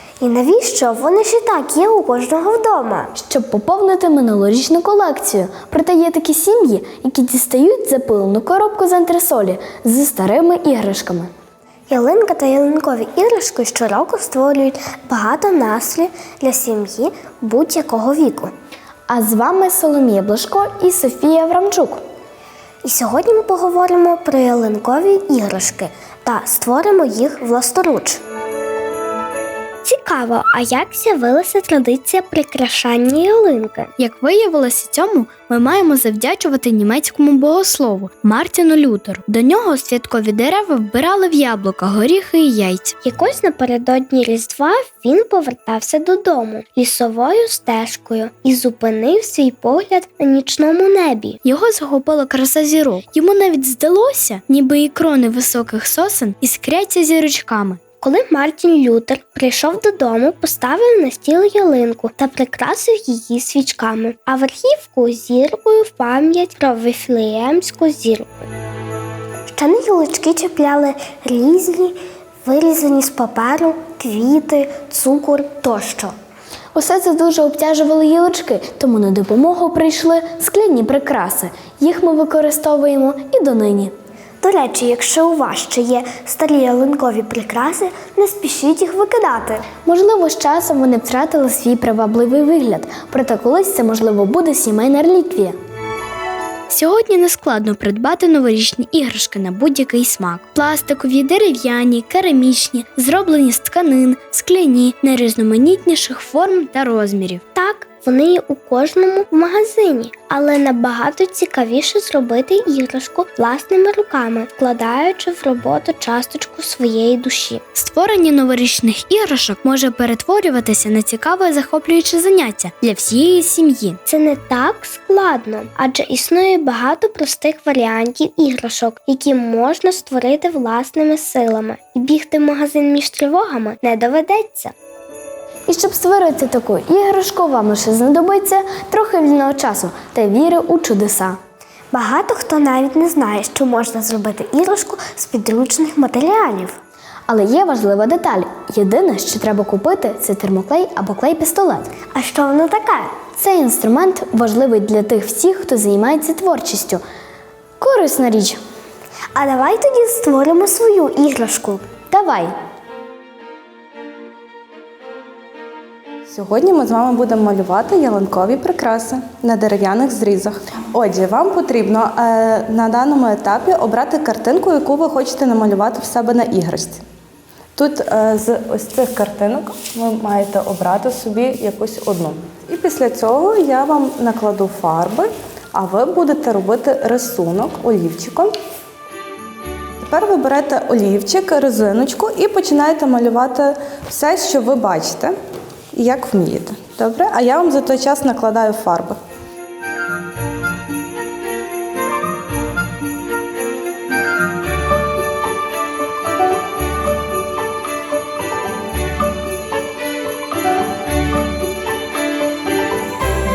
І навіщо? Вони ж і так є у кожного вдома. щоб поповнити минулорічну колекцію. Проте є такі сім'ї, які дістають запилену коробку з антресолі зі старими іграшками. Ялинка та ялинкові іграшки щороку створюють багато настрою для сім'ї будь-якого віку. А з вами Соломія Блашко і Софія Аврамчук. І сьогодні ми поговоримо про ялинкові іграшки та створимо їх власноруч. Цікаво, а як з'явилася традиція прикрашання ялинки? Як виявилося цьому, ми маємо завдячувати німецькому богослову Мартіну Лютеру. До нього святкові дерева вбирали в яблука, горіхи і яйця. Якось напередодні Різдва він повертався додому лісовою стежкою і зупинив свій погляд на нічному небі. Його захопила краса зірок. Йому навіть здалося, ніби і крони високих сосен іскряться зірочками. Коли Мартін Лютер прийшов додому, поставив на стіл ялинку та прикрасив її свічками, а верхівку зіркою в пам'ять про Вифлеємську зірку. На гілочки чіпляли різні, вирізані з паперу, квіти, цукор тощо. Усе це дуже обтяжували гілочки, тому на допомогу прийшли скляні прикраси. Їх ми використовуємо і донині. До речі, якщо у вас ще є старі ялинкові прикраси, не спішіть їх викидати. Можливо, з часом вони втратили свій привабливий вигляд, проте колись це можливо буде сімейна реліквія. Сьогодні нескладно придбати новорічні іграшки на будь-який смак: пластикові, дерев'яні, керамічні, зроблені з тканин, скляні, найрізноманітніших форм та розмірів. Так, вони є у кожному магазині, але набагато цікавіше зробити іграшку власними руками, вкладаючи в роботу часточку своєї душі. Створення новорічних іграшок може перетворюватися на цікаве захоплююче заняття для всієї сім'ї. Це не так складно, адже існує багато простих варіантів іграшок, які можна створити власними силами, і бігти в магазин між тривогами не доведеться. І щоб створити таку іграшку, вам лише знадобиться трохи вільного часу та віри у чудеса. Багато хто навіть не знає, що можна зробити іграшку з підручних матеріалів. Але є важлива деталь. Єдине, що треба купити, це термоклей або клей-пістолет. А що воно таке? Цей інструмент важливий для тих всіх, хто займається творчістю. Корисна річ. А давай тоді створимо свою іграшку. Давай. Сьогодні ми з вами будемо малювати ялинкові прикраси на дерев'яних зрізах. Отже, вам потрібно е, на даному етапі обрати картинку, яку ви хочете намалювати в себе на іграшці. Тут е, з ось цих картинок ви маєте обрати собі якусь одну. І після цього я вам накладу фарби, а ви будете робити рисунок олівчиком. Тепер ви берете олівчик, резиночку і починаєте малювати все, що ви бачите, як вмієте. Добре? А я вам за той час накладаю фарби.